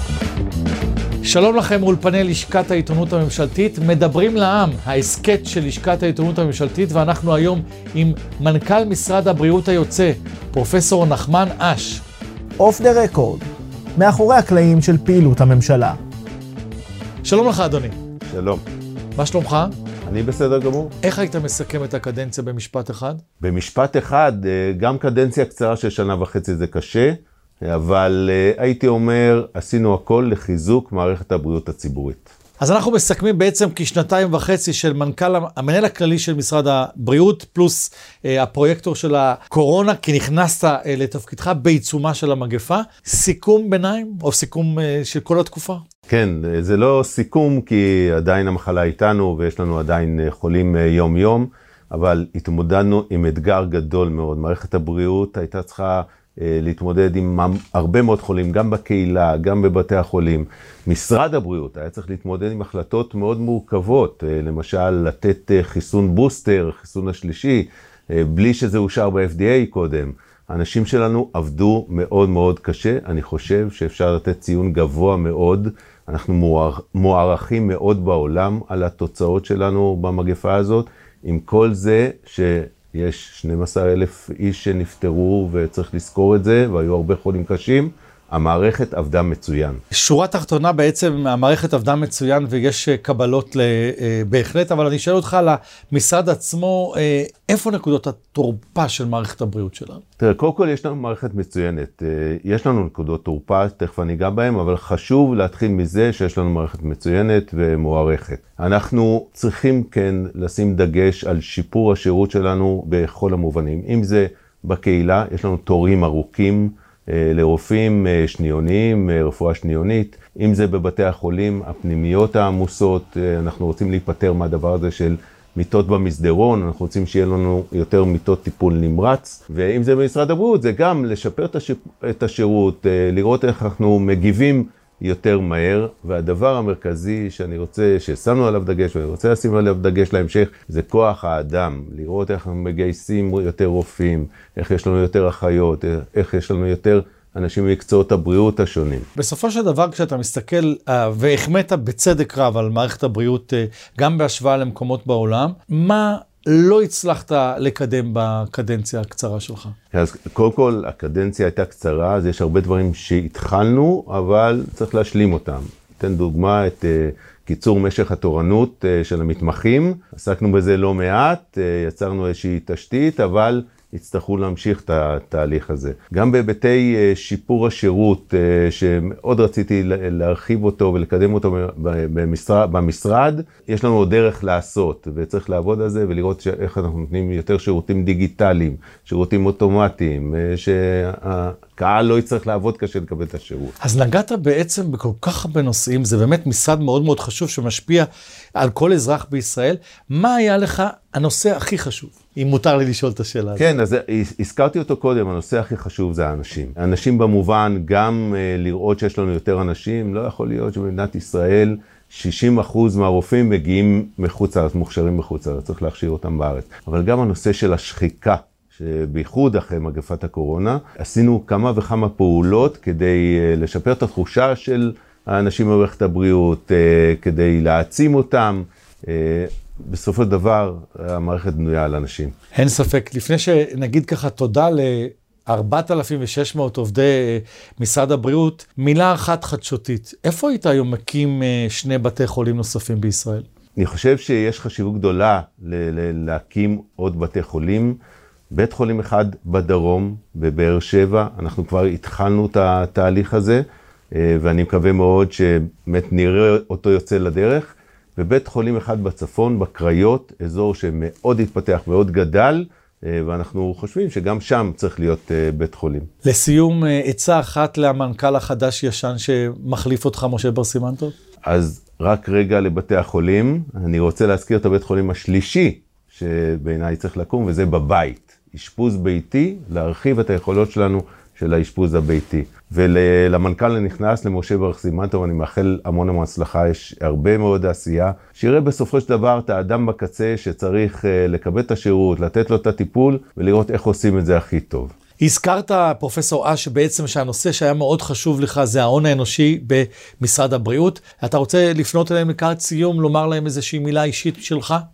שלום לכם אולפני לשכת העיתונות הממשלתית, מדברים לעם, ההסכת של לשכת העיתונות הממשלתית, ואנחנו היום עם מנכ"ל משרד הבריאות היוצא, פרופסור נחמן אש. אוף דה רקורד, מאחורי הקלעים של פעילות הממשלה. שלום לך אדוני. שלום. מה שלומך? אני בסדר גמור. איך היית מסכם את הקדנציה במשפט אחד? במשפט אחד, אה, גם קדנציה קצרה של שנה וחצי זה קשה, אבל אה, הייתי אומר, עשינו הכל לחיזוק מערכת הבריאות הציבורית. אז אנחנו מסכמים בעצם כשנתיים וחצי של מנכ"ל, המנהל הכללי של משרד הבריאות, פלוס אה, הפרויקטור של הקורונה, כי נכנסת אה, לתפקידך בעיצומה של המגפה. סיכום ביניים, או סיכום אה, של כל התקופה? כן, זה לא סיכום, כי עדיין המחלה איתנו ויש לנו עדיין אה, חולים אה, יום-יום, אבל התמודדנו עם אתגר גדול מאוד. מערכת הבריאות הייתה צריכה אה, להתמודד עם הרבה מאוד חולים, גם בקהילה, גם בבתי החולים. משרד הבריאות היה צריך להתמודד עם החלטות מאוד מורכבות, אה, למשל לתת אה, חיסון בוסטר, חיסון השלישי, בלי שזה אושר ב-FDA קודם. האנשים שלנו עבדו מאוד מאוד קשה, אני חושב שאפשר לתת ציון גבוה מאוד. אנחנו מוערכים מאוד בעולם על התוצאות שלנו במגפה הזאת, עם כל זה ש... יש 12 אלף איש שנפטרו וצריך לזכור את זה, והיו הרבה חולים קשים. המערכת עבדה מצוין. שורה תחתונה בעצם, המערכת עבדה מצוין ויש אה, קבלות אה, בהחלט, אבל אני שואל אותך על המשרד עצמו, אה, איפה נקודות התורפה של מערכת הבריאות שלנו? תראה, קודם כל יש לנו מערכת מצוינת. יש לנו נקודות תורפה, תכף אני אגע בהן, אבל חשוב להתחיל מזה שיש לנו מערכת מצוינת ומוערכת. אנחנו צריכים כן לשים דגש על שיפור השירות שלנו בכל המובנים. אם זה בקהילה, יש לנו תורים ארוכים. אה, לרופאים אה, שניוניים, אה, רפואה שניונית, אם זה בבתי החולים, הפנימיות העמוסות, אנחנו רוצים להיפטר מהדבר הזה של מיטות במסדרון, אנחנו רוצים שיהיה לנו יותר מיטות טיפול נמרץ, ואם זה במשרד הבריאות, זה גם לשפר את השירות, לראות איך אנחנו מגיבים יותר מהר, והדבר המרכזי שאני רוצה, ששמנו עליו דגש, ואני רוצה לשים עליו דגש להמשך, זה כוח האדם. לראות איך אנחנו מגייסים יותר רופאים, איך יש לנו יותר אחיות, איך יש לנו יותר אנשים ממקצועות הבריאות השונים. בסופו של דבר, כשאתה מסתכל, uh, והחמאת בצדק רב על מערכת הבריאות, uh, גם בהשוואה למקומות בעולם, מה לא הצלחת לקדם בקדנציה הקצרה שלך? אז קודם כל, הקדנציה הייתה קצרה, אז יש הרבה דברים שהתחלנו, אבל צריך להשלים אותם. אתן דוגמה את uh, קיצור משך התורנות uh, של המתמחים, עסקנו בזה לא מעט, uh, יצרנו איזושהי תשתית, אבל יצטרכו להמשיך את התהליך הזה. גם בהיבטי אה, שיפור השירות, אה, שמאוד רציתי להרחיב אותו ולקדם אותו במשרד, במשרד, יש לנו עוד דרך לעשות, וצריך לעבוד על זה ולראות איך אנחנו נותנים יותר שירותים דיגיטליים, שירותים אוטומטיים, אה, שהקהל לא יצטרך לעבוד קשה לקבל את השירות. אז נגעת בעצם בכל כך הרבה נושאים, זה באמת משרד מאוד מאוד חשוב שמשפיע על כל אזרח בישראל. מה היה לך הנושא הכי חשוב? אם מותר לי לשאול את השאלה הזאת. כן, אז הזכרתי אותו קודם, הנושא הכי חשוב זה האנשים. אנשים במובן, גם uh, לראות שיש לנו יותר אנשים, לא יכול להיות שבמדינת ישראל 60 מהרופאים מגיעים מחוץ לארץ, מוכשרים מחוץ לארץ, צריך להכשיר אותם בארץ. אבל גם הנושא של השחיקה, שבייחוד אחרי מגפת הקורונה, עשינו כמה וכמה פעולות כדי uh, לשפר את התחושה של האנשים במערכת הבריאות, כדי להעצים אותם. בסופו של דבר, המערכת בנויה על אנשים. אין ספק. לפני שנגיד ככה תודה ל... 4,600 עובדי אה, משרד הבריאות, מילה אחת חדשותית. איפה היית היום מקים אה, שני בתי חולים נוספים בישראל? אני חושב שיש חשיבות גדולה להקים עוד בתי חולים. בית חולים אחד בדרום, בבאר שבע, אנחנו כבר התחלנו את התהליך הזה, אה, ואני מקווה מאוד שבאמת נראה אותו יוצא לדרך. ובית חולים אחד בצפון, בקריות, אזור שמאוד התפתח, מאוד גדל, אה, ואנחנו חושבים שגם שם צריך להיות אה, בית חולים. לסיום, אה, עצה אחת למנכ"ל החדש-ישן שמחליף אותך, משה בר סימנטוב? אז רק רגע לבתי החולים, אני רוצה להזכיר את הבית חולים השלישי שבעיניי צריך לקום, וזה בבית. אשפוז ביתי, להרחיב את היכולות שלנו של האשפוז הביתי. ולמנכ"ל הנכנס, למשה ברך סימנטוב, אני מאחל המון המון הצלחה, יש הרבה מאוד עשייה. שיראה בסופו של דבר את האדם בקצה שצריך אה, לקבל את השירות, לתת לו את הטיפול ולראות איך עושים את זה הכי טוב. הזכרת, פרופסור אש, שבעצם שהנושא שהיה מאוד חשוב לך זה ההון האנושי במשרד הבריאות. אתה רוצה לפנות אליהם לקראת סיום, לומר להם איזושהי מילה אישית שלך?